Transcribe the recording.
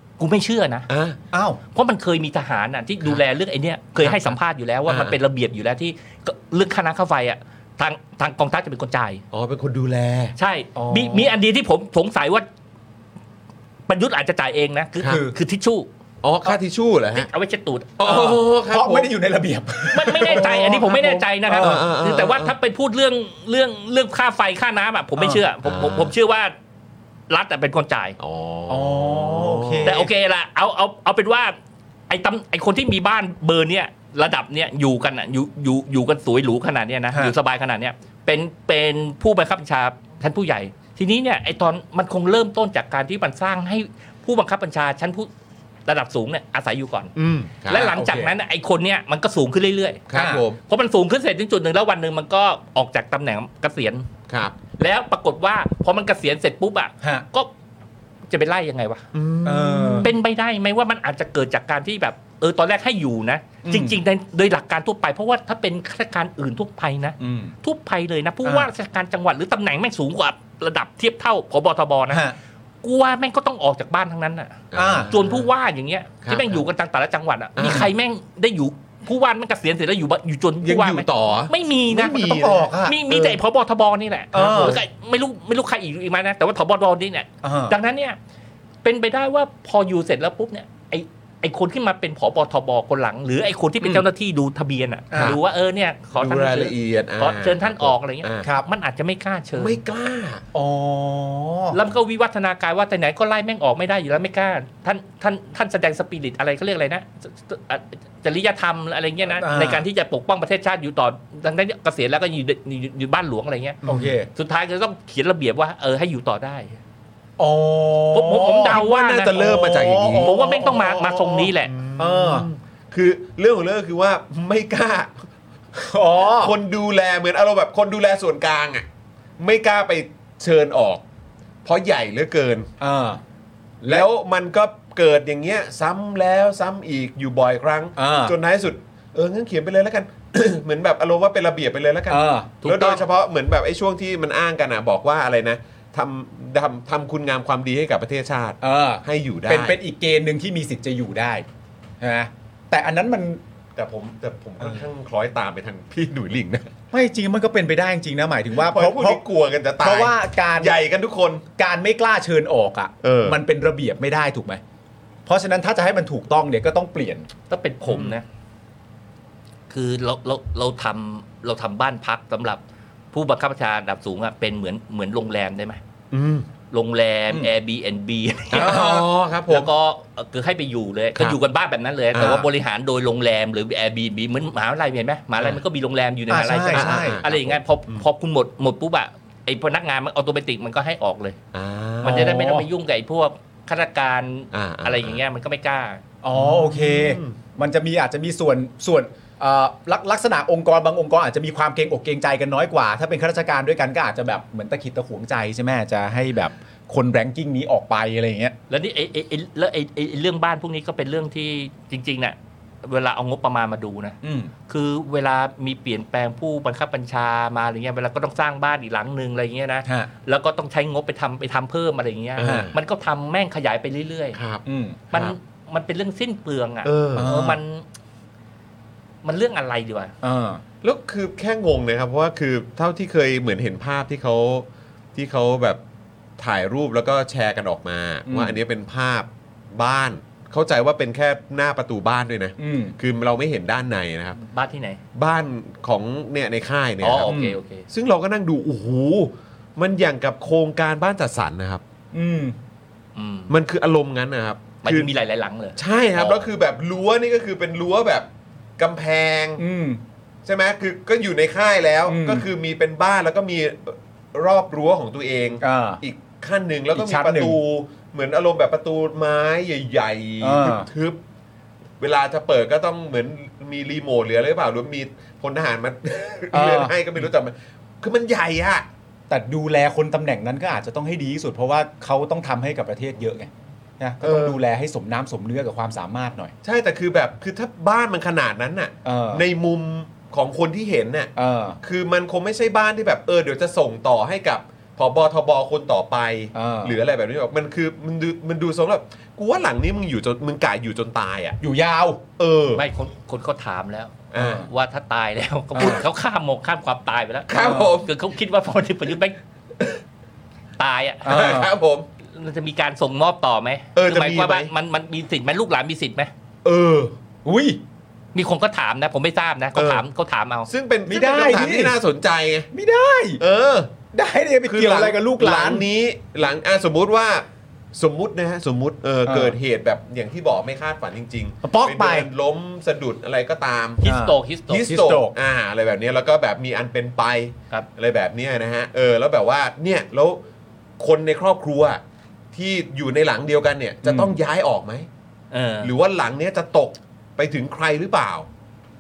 กูไม่เชื่อนะ อ่า อ้าว เพราะมันเคยมีทหารอ่ะที่ดูแลเรื่องไอ้เนี่ยเคยให้สัมภาษณ์อยู่แล้วว่า อ่ามั มันเป็นระเบียบอยู่แล้วที่ก็เรื่องค่าน้ำค่าไฟอ่ะทางทางกองทัพจะเป็นคนจ่าย อ๋อเป็นคนดูแล ใช่ อ๋อ มีมีอันเดียวที่ผมสงสัยว่าประยุทธ์อาจจะจ่ายเองนะคือ ครับ คือคือทิชชู่ อ๋อค่าทิชชู่เหรอ ที่ ฮะ เอาไว้เช็ดตูด อ๋อครับ เพราะ ผม ไม่ได้อยู่ในระเบียบ มันไม่แน่ใจอันนี้ผมไม่แน่ใจนะครับ เออเออเออ คือแต่ว่าถ้าไปพูดเรื่องเรื่องเรื่องค่าไฟค่าน้ำอ่ะผมไม่เชื่อผมผม อ่า ผมเชื่อว่ารัฐแต่เป็นคนจ่าย อ๋อ โอเค แต่โอเคละเอาเอาเอาเป็นว่า ไอ้ตำไอ้คนที่มีบ้านเบอร์เนี้ยระดับเนี้ยอยู่กันอ่ะอยู่อยู่อยู่กันสวยหรูขนาดเนี้ยนะ ฮะ อยู่สบายขนาดเนี้ยเป็นเป็นผู้บังคับบัญชาชั้นผู้ใหญ่ ทีนี้เนี่ยไอ้ตอนมันคงเริ่มต้นจากการที่มันสร้างให้ผู้บังคับบัญชาชั้นผู้ระดับสูงเนี่ยอาศัยอยู่ก่อน อืม ครับ และหลังจากนั้นน่ะไอ้คนเนี่ยมันก็สูงขึ้นเรื่อยๆ ครับผม พอมันสูงขึ้นเสร็จถึงจุดหนึ่งแล้ววันหนึ่งมันก็ออกจากตำแหน่งเกษียณ ครับ แล้วปรากฏว่าพอมันเกษียณเสร็จปุ๊บอ่ะ ฮะ ก็จะไปไล่ยังไงวะ เออ เป็นไปได้ไหมว่ามันอาจจะเกิดจากการที่แบบเออตอนแรกให้อยู่นะ อืม จริง ๆ ในโดยหลักการทั่วไปเพราะว่าถ้าเป็นข้าราชการอื่นทั่วไปนะ อืม ทั่วไปเลยนะผู้ว่า อ่า ราชการจังหวัดหรือตำแหน่งแม่งสูงกว่าระดับเทียบเท่าพบทบนะ ฮะ กูว่าแม่งก็ต้องออกจากบ้านทั้งนั้นอ่ะ อ่า ส่วนผู้ว่าอย่างเงี้ย ครับ ที่แม่งอยู่กันต่างแต่ละจังหวัดอ่ะ อ่ามี มีใครแม่งได้อยู่ผู้ว่าแม่งเกษียณเสร็จแล้วอยู่บ้านอยู่จน ยัง ผู้ว่า อยู่ ไหม ต่อ ไม่มีนะ ไม่มีมันต้องออกอะ มีมีแต่พบทบนี่แหละ เออ แล้วก็ไม่รู้ไม่รู้ใครอีกอีกไหมนะ แต่ว่าพบทนี่เนี่ย อ่า ดังนั้นเนี่ย เป็นไปได้ว่าพออยู่เสร็จแล้วปุ๊บเนี่ยไอไอคนที่มาเป็นผบทบคนหลัง หรือไอคนที่เป็นเจ้าหน้าที่ดูทะเบียนอ่ะ อ่า ดูว่าเออเนี่ย ขอ ดู ท่าน ราย เชิญ ละเอียด ขอเชิญท่านออกอะไรเงี้ย า ครับ มันอาจจะไม่กล้าเชิญ ไม่กล้า อ๋อ แล้วมันก็วิวัฒนาการว่าแต่ไหนก็ไล่แม่งออกไม่ได้อยู่แล้วไม่กล้าท่านท่านท่านแสดงสปิริตอะไรเขาเรียกอะไรนะจจจริยธรรมอะไรเงี้ยนะ อ่า ในการที่จะปกป้องประเทศชาติอยู่ต่อดังนั้นเนี่ยเกษียณแล้วก็อยู่อยู่อยู่บ้านหลวงอะไรเงี้ย โอเค สุดท้ายก็ต้องเขียนระเบียบว่าเออให้อยู่ต่อได้ อ๋อ ผมผมผมเดาว่า น่า นะ จะเริ่มมาจากอย่างนี้ ผมว่าแม่งต้องมามาทรงนี้แหละ เออ คือเรื่องของเรื่องคือว่าไม่กล้า อ๋อ คนดูแลเหมือนอารมณ์แบบคนดูแลส่วนกลางอ่ะไม่กล้าไปเชิญออก เพราะใหญ่เหลือเกิน เออ แล้วมันก็เกิดอย่างเงี้ย ซ้ำแล้วซ้ำอีกอยู่บ่อยครั้ง อ่า จนในที่สุดเอองั้นเขียนไปเลยแล้วกัน เหมือนแบบอารมณ์ว่าเป็นระเบียบไปเลยแล้วกัน เออ ถูก แล้วโด ต้อย ง เฉพาะเหมือนแบบไอ้ช่วงที่มันอ้างกันอ่ะบอกว่าอะไรนะทำทำทำคุณงามความดีให้กับประเทศชาติ เออ ให้อยู่ได้ เป็นเป็นอีกเกณฑ์หนึ่งที่มีสิทธิ์จะอยู่ได้ใช่ไหมแต่อันนั้นมัน แต่ผมแต่ผมค่อนข้างคล้อยตามไปทาง พี่หนุ่ยลิงนะ ไม่จริงมันก็เป็นไปได้จริงนะหมายถึงว่า เพราะพวกนี้กลัวกันจะตาย เพราะว่าการ ใหญ่กันทุกคน การไม่กล้าเชิญออกอ่ะ เออ มันเป็นระเบียบไม่ได้ถูกไหมเพราะฉะนั้นถ้าจะให้มันถูกต้องเนี่ยก็ต้องเปลี่ยน ถ้าเป็นผมนะ คือเราเราเราทำเราทำบ้านพักสำหรับผู้บังคับบัญชาระดับสูงอะเป็นเหมือนเหมือนโรงแรมได้ไหมโรงแรม อืม Airbnb อ๋อครับผม แล้วก็เอ่อคือให้ไปอยู่เลย ครั ก็ บ อยู่กันบ้านแบบนั้นเลย แต่ อ่า ว่าบริหารโดยโรงแรมหรือ Airbnb เหมือนมหาวิทยาลัยเห็นไหมมหาวิทยาลัยมันก็มีโรงแรมอยู่ในมหาวิทยาลัย อ่า ใช่ไหม ใช่ ใช่ อะไรอย่างเงี้ยพอพอคุณหมดหมดปุ๊บอะไอพนักงานมันออโตเมติกมันก็ให้ออกเลย อ่า มันจะได้ไม่ต้องไปยุ่งกับไอ้พวกข้าราชการ อ่าอ่า อะไรอย่างเงี้ยมันก็ไม่กล้า อ๋อโอเค มันจะมีอาจจะมีส่วนส่วนเอ่อลักลักษณะองค์กรบางองค์กรอาจจะมีความเกรงอกเกรงใจกันน้อยกว่า ถ้าเป็นข้าราชการด้วยกันก็อาจจะแบบเหมือนตะขิดตะขวงใจใช่ไหมจะให้แบบคนแรงกิ้งนี้ออกไปอะไรอย่างเงี้ย แล้วนี่ไอ้ไอ้ไอ้แล้วไอ้ไอ้ไอ้เรื่องบ้านพวกนี้ก็เป็นเรื่องที่จริงๆเนี่ยเวลาเอางบประมาณมาดูนะ อืม คือเวลามีเปลี่ยนแปลงผู้บังคับบัญชามาอะไรเงี้ยเวลาก็ต้องสร้างบ้านอีกหลังหนึ่งอะไรเงี้ยนะ ฮะ แล้วก็ต้องใช้งบไปทำไปทำเพิ่มอะไรเงี้ย อ่า มันก็ทำแม่งขยายไปเรื่อย ครับ อืม ๆ มัน ครับ มันเป็นเรื่องสิ้นเปลืองอ่ะ เออ เออมัน มันเรื่องอะไรดีวะ เออ แล้วคือแค่งงนะครับ เพราะว่าคือเท่าที่เคยเหมือนเห็นภาพที่เขาที่เขาแบบถ่ายรูปแล้วก็แชร์กันออกมา อืม ว่าอันเนี้ยเป็นภาพบ้าน เข้าใจว่าเป็นแค่หน้าประตูบ้านด้วยนะ อืม คือเราไม่เห็นด้านในนะครับ บ้านที่ไหน บ้านของเนี่ยในค่ายเนี่ย อ๋อ ครั โอบ เคโอเค ซึ่งเราก็นั่งดูโอ้โหมันอย่างกับโครงการบ้านจัดสรรนะครับ อืม อืม มันคืออารมณ์งั้นนะครับ มัน คือ มีหลายๆหลังเลย ใช่ครับ อ๋อ แล้วคือแบบรั้วนี่ก็คือเป็นรั้วแบบ กำแพง อืม ใช่ไหมคือก็อยู่ในค่ายแล้ว อืม ก็คือมีเป็นบ้านแล้วก็มีรอบรั้วของตัวเอง อ่า อีกขั้นหนึ่งแล้วก็ อีก มี ชั้น ประ หนึ่ง ตูเหมือนอารมณ์แบบประตูไม้ใหญ่ อ่า ๆทึบๆเวลาจะเปิดก็ต้องเหมือนมีรีโมทหรืออะไรหรือเปล่าหรือมีพลทหาร มา เลื่อนให้ก็ไม่รู้แต่มันคือมันใหญ่อะ แต่ดูแลคนตำแหน่งนั้นก็อาจจะต้องให้ดีที่สุด เพราะว่าเขาต้องทำให้กับประเทศเยอะไงนะก็ต้องดูแลให้สมน้ำสมเนื้อกับความสามารถหน่อย ใช่แต่คือแบบคือถ้าบ้านมันขนาดนั้นน่ะ เออ ในมุมของคนที่เห็นน่ะ เออ คือมันคงไม่ใช่บ้านที่แบบเออเดี๋ยวจะส่งต่อให้กับผบทบคนต่อไป เออ หรืออะไรแบบนี้แบบมันคือมันดูมันดูทรงแบบกูว่าหลังนี้มึงอยู่จนมึงกะอยู่จนตายอ่ะ อยู่ยาว เออ ไม่คนคนเขาถามแล้ว อ่า ว่าถ้าตายแล้ว เขาพูด อ่า เขาข้ามมองข้ามความตายไปแล้ว ครับผม คือเขาคิดว่าพอถึงประยุทธ์แม่งตายอ่ะ เออ ครับผม มันจะมีการส่งมอบต่อไหม เออ คืหมายควาจะมีมไหม ว่ามันมันมีสิทธิ์ไหมลูกหลานมีสิทธิ์ไหม เออ อุ้ย มีคนก็ถามนะ ผมไม่ทราบนะเขาถามเขาถามเอา ซึ่งเป็น ไม่ได้ ซึ่งเป็นคำถาม ดิ ที่น่าสนใจไง ไม่ได้ เออ ได้เนี่ยไปเกี่ยวอะไรกับลูกหลาน งนี้หลังอ่ะสมมุติว่า สมมุตินะฮะสมมุติเออ เออ เกิดเหตุแบบอย่างที่บอกไม่คาดฝันจริงๆ ป๊อกไป เนเดินล้มสะดุดอะไรก็ตาม ฮิสโตกฮิสโตก ฮิสโตกอ่าอะไรแบบนี้แล้วก็แบบมีอันเป็นไป ครับ อะไรแบบเนี้ยนะฮะเออแล้วแบบว่าเนี่ยแล้วคนในครอบครัวที่อยู่ในหลังเดียวกันเนี่ย จะต้องย้ายออกไหม เออ หรือว่าหลังเนี้ยจะตกไปถึงใครหรือเปล่า